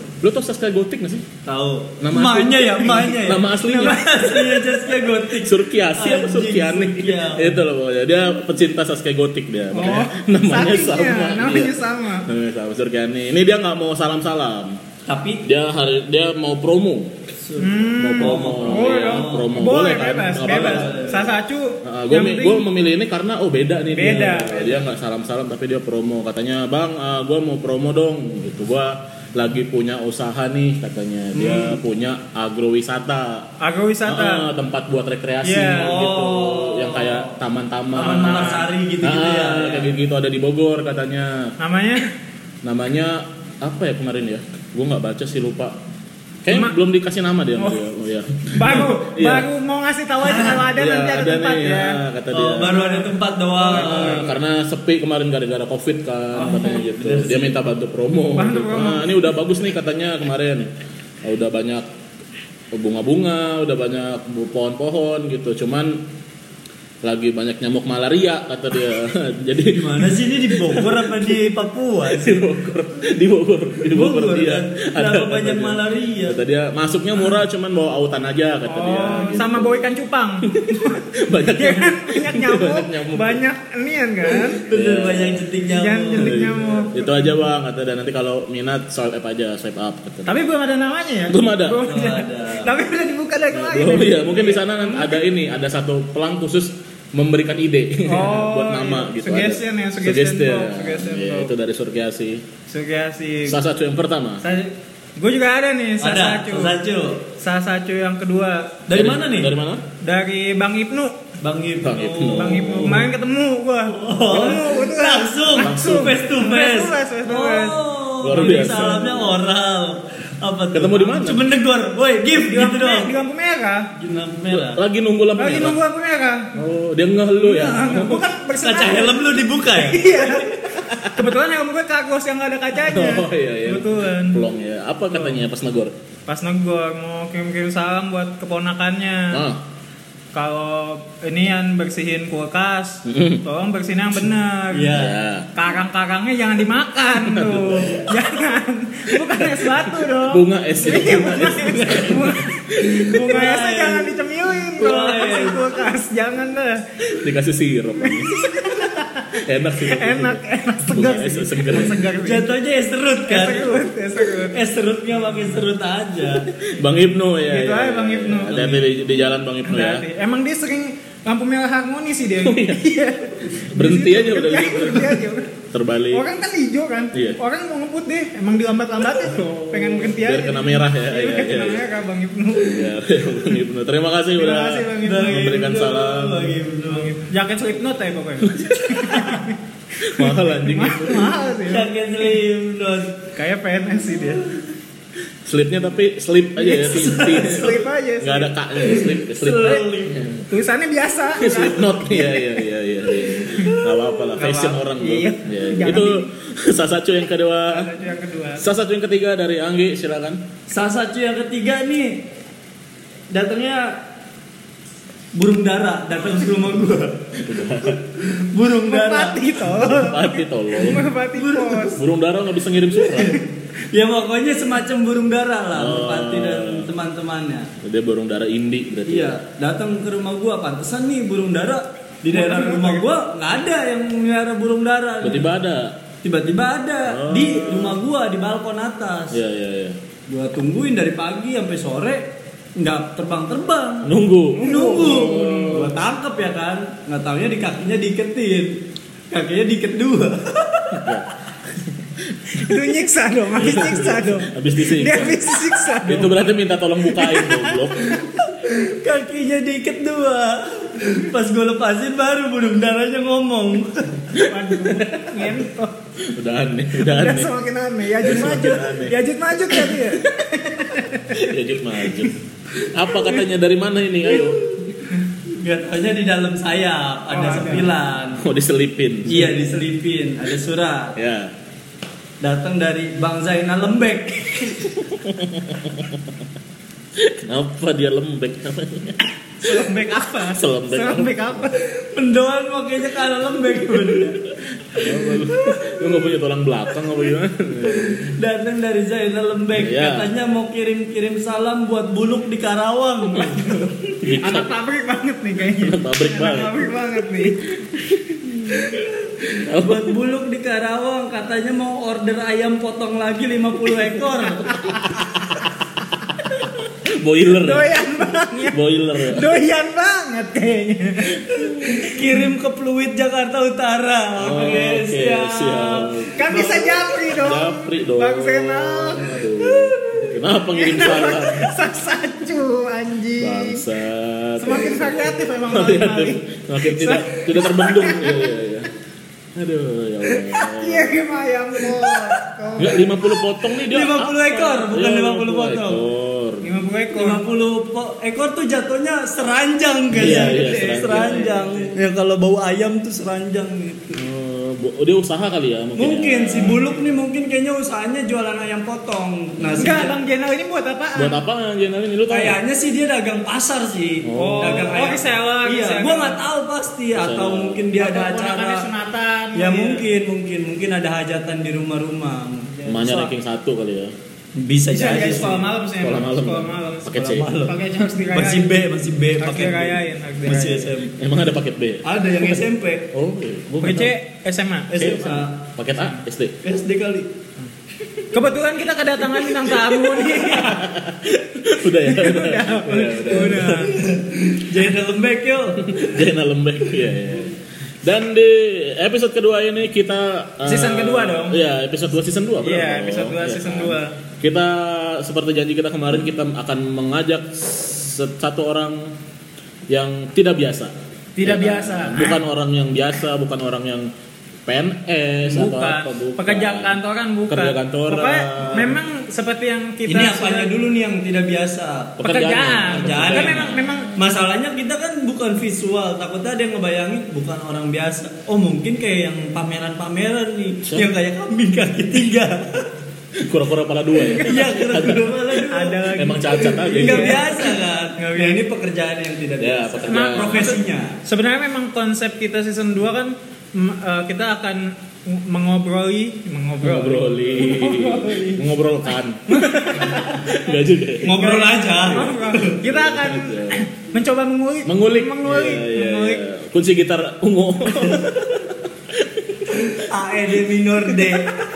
Lo tau Saskia Gotik gak sih? Tahu. Nama Namanya asli- ya, namanya ya. Nama aslinya. Nama aslinya Saskia Gotik. Surkiasi apa Anjing, Surkiani? ya. Surkiani. Itu loh pokoknya. Dia pecinta Saskia Gotik dia. Makanya namanya saking sama. Oh, ya, Namanya Iya. sama. Namanya sama Surkiani. Ini dia nggak mau salam-salam. Tapi Dia hari dia mau promo. Mau promo. Boleh Iya, dong. promo. Hmm. Oh, ya. Boleh, kan? bebas, Nggak apa-apa. Ah, bebas. Sasacu. gue yang penting- memilih ini karena oh beda nih Beda. dia dia nggak salam salam tapi dia promo katanya bang gue mau promo dong gitu gue lagi punya usaha nih katanya dia Hmm. punya agrowisata agrowisata. Ah, tempat buat rekreasi Iya. gitu Oh. yang kayak taman-taman Taman Malasari gitu-gitu ya. Ah, kayak gitu, ada di Bogor katanya Namanya namanya apa ya kemarin ya gue nggak baca sih lupa kayaknya Ma- belum dikasih nama dia sama Oh. dia. Oh, iya. baru Iya. baru mau ngasih tahu aja kalau ada Iya, nanti ada tempat nih, ya. ah, kata dia oh, baru ada tempat doang. Ah, karena sepi kemarin gara-gara covid kan Oh, katanya iya. gitu bener sih. dia minta bantu promo, Bantu gitu. promo. Ah, ini udah bagus nih katanya kemarin Ah, udah banyak bunga-bunga udah banyak bu- pohon-pohon gitu cuman lagi banyak nyamuk malaria kata dia jadi Di mana sih ini di Bogor apa di Papua? di Bogor di Bogor di Bogor, dia kan? ada Kenapa banyak katanya. malaria? kata dia masuknya murah cuman bawa autan aja kata dia Oh, gitu. sama bawa ikan cupang. banyak Iya kan? nyamuk. Banyak nyamuk, Banyak nyamuk. banyak enian kan. Bener banyak jentik Jangan nyamuk. jentik nyamuk. Iya. itu aja bang kata dan nanti kalau minat swipe up aja swipe up kata dia. Tapi belum ada namanya ya? Belum ada. Belum ada. Oh, iya, Tapi Hmm. udah dibuka dari kemarin. Belum ya, mungkin di sana nanti ada ini, ada satu pelang khusus memberikan ide Oh, buat nama iya. gitu. Suggestion ada. ya, suggestion Suggestion. box, suggestion Iya, box. itu dari Surkiasi. Sugasi. Salah satu yang pertama. Gue juga ada nih Ada, Sasacu. Sasacu. Sasacu yang kedua Dari Oh. mana nih? Dari mana? dari Bang Ibnu. Bang Ibnu. Bang Ibnu. Bang Ibnu kemarin ketemu gua. Oh, Ketemu itu kan. langsung, Langsung. face to Face face. to face, face to face. Oh, Luar ini biasa. Salamnya oral. Apa tuh? Ketemu di mana? Cuma negor, woi, give Di gitu lampu, dong. di lampu merah. Di lampu merah. Lagi nunggu lampu Lagi merah. nunggu lampu merah. Oh, dia ngeh lu ya. Gue kan Kaca bersenang. helm lu dibuka ya? Iya. Kebetulan helm gue kagos yang gak ada kacanya. Oh iya iya. Kebetulan. Pelong ya. Apa katanya pas negor? Iya. Pas negor mau kirim-kirim salam buat keponakannya. Ah, Kalau ini yang bersihin kulkas, Mm. tolong bersihin yang benar. Iya. ya. Karang-karangnya jangan dimakan tuh. jangan. Bukan es batu dong. Bunga es ya. Iya, Bunga es. bunga es. Bunga- Bunga esnya es. jangan dicemilin kalau Bunga kasih es. kulkas. Jangan deh. Dikasih sirup. enak sih. Enak, enak Bunga segar es sih. segar. Oh, Segar Ya, sih. Jatuhnya es serut Es kan? Eh, serut, es serut. Es serutnya pakai serut aja. Bang Ibnu ya. Gitu ya, aja, ya. Bang Ibnu. Hati-hati di, di jalan Bang Ibnu ya. Hati-hati. Emang dia sering lampu merah harmoni sih dia. iya. Iya. Berhenti aja udah Iya, gitu. berhenti aja. Terbalik. Orang kan hijau kan, Iya. Oh, orang mau ngeput deh, emang dilambat-lambatin tuh, pengen berhenti aja. Biar kena merah ya, Iya, biar iya, iya, kena iya. merah Bang Ibnu. Ya, Bang Ibnu. Terima kasih Terima udah kasih, Bang Ibnu. memberikan salam. Bang Ibnu. Jaket Slipknot ya pokoknya. Mahal anjing. Mahal, mahal sih. Jaket Slim Don. Kayak PNS sih dia. Slipnya tapi slip aja ya. Slip aja. slip. Enggak ada kaknya, slip, slip. Tulisannya biasa. Slip not ya ya ya ya. Enggak apa-apa lah, Nggak fashion apa-apa. orang bro. Iya. Ya, Jangan Itu Sasacu yang kedua. Ada yang kedua. Sasacu yang ketiga dari Anggi, silakan. Salah satu yang ketiga nih datangnya burung dara datang ke rumah gua. burung dara. Merpati toh. Pati tolong. Merpati pos. Burung dara nggak bisa ngirim surat. Ya pokoknya semacam burung dara lah Oh. Merpati dan teman-temannya. Dia burung dara indi berarti. Iya, datang ke rumah gua pantesan nih burung dara di daerah rumah gua nggak ada yang melihara burung dara. nih. Tiba-tiba ada. Tiba-tiba ada Oh. di rumah gua di balkon atas. Iya iya iya. Gua tungguin dari pagi sampai sore nggak terbang-terbang. Nunggu. nunggu gua tangkep ya kan nggak taunya di kakinya diketin kakinya diket dua Itu nyiksa dong, habis nyiksa dong. Habis disingkat. Dia habis siksa dong. Itu berarti minta tolong bukain goblok. kakinya diket dua pas gue lepasin baru burung darahnya ngomong Waduh, ngentot. Udah aneh, udah Udah aneh. semakin aneh. Yajud maju. Semakin aneh. Yajud maju tadi ya. Ya Jun, maju. Apa katanya dari mana ini? Ayo. nggak taunya di dalam sayap ada Oh, ada. sepilan Mau diselipin. iya diselipin ada surat Ya. datang dari bang Zainal lembek Kenapa dia lembek? Selembek apa? Selembek. apa? mendoan makanya kalau lembek bener Lu nggak punya tulang belakang apa gimana? Datang dari Zainal Lembek Iya. katanya mau kirim-kirim salam buat buluk di Karawang. Anak Anak pabrik banget nih kayaknya. Anak pabrik banget. Anak pabrik banget nih. buat buluk di Karawang katanya mau order ayam potong lagi 50 ekor. boiler, ya? Doyan banget. boiler. ya? Doyan banget kayaknya. Kirim ke Pluit Jakarta Utara. Oke, Oh, Oke, siap. siap. Kan bisa japri dong. Japri dong. Bang Senal. Aduh. Kenapa ngirim salam? Sasacu anjing. Bangsat. Semakin variatif emang Aduh, kali. Makin tidak tidak terbendung. Iya, iya, iya. Aduh, ya Allah. Iya gimana ayam Enggak 50 potong nih dia. 50 ekor, bukan Iya, 50 potong. ekor. Lima puluh ekor. 50 po- ekor tuh jatuhnya seranjang guys. Iya, iya, seranjang. seranjang. Ya kalau bau ayam tuh seranjang gitu. Eh, bu- dia usaha kali ya mungkin. Mungkin ya. si Buluk nih mungkin kayaknya usahanya jualan ayam potong. Nah, si- Enggak, Bang Jenal ini buat apaan? Buat apa Jenal ini lu tahu? Kayaknya sih dia dagang pasar sih. Oh. dagang Oh, reseller, reseller. Iya, gua nggak tahu pasti atau Reseller. mungkin dia ada Ponakannya acara. sunatan. Ya gitu. mungkin, mungkin, mungkin ada hajatan di rumah-rumah. Emaknya So- ranking 1 kali ya. Bisa Bisa jadi. jadi sih. sekolah malam sih. Sekolah emang. malam. Sekolah malam. Paket C. Sekolah malam. Paketnya harus dirayain. Masih B, masih B, Harus pakai B. dirayain, harus Masih dirayain. SMP. Emang ada paket B? Ada yang SMP, Oh, oke. Gua nggak Paket C tahu. SMA. SMA, Paket A, SD. SD kali. Kebetulan kita kedatangan bintang tamu nih. Udah ya. Udah. Udah. udah. Udah. Jadi lembek yo. Jenal lembek ya. ya. Dan di episode kedua ini kita eh, Season kedua dong. Iya, episode 2 season 2. Iya, episode dua season dua. Kita seperti janji kita kemarin kita akan mengajak se- satu orang yang tidak biasa. Tidak Ya kan? biasa. Bukan orang yang biasa, bukan orang yang PNS atau Bukan. apa, bukan. Pekerjaan kantoran bukan. Kerja kantoran. Pokoknya memang seperti yang kita Ini sudah- apanya dulu nih yang tidak biasa? pekerjaan. Pekerjaan. Kan memang memang Masalahnya kita kan bukan visual, takutnya ada yang ngebayangin bukan orang biasa. Oh mungkin kayak yang pameran-pameran nih, Siap. yang kayak kambing kaki tiga. Kura-kura kepala dua ya. Iya, kira-kira malah dulu. ada lagi. Emang cacat aja. gitu Nggak biasa kan? Nah, ini pekerjaan yang tidak Iya. Ya, biasa. pekerjaan. Nah, Profesinya. Sebenarnya memang konsep kita season 2 kan mm, eh, kita akan mengobroli mengobroli Ngobroli. Ngobrolkan. Enggak juga. ya. Ngobrol aja. kita akan mencoba mengulik Mengulik. mengulik, Iya, iya, mengulik. iya. Kunci gitar ungu A E D minor D.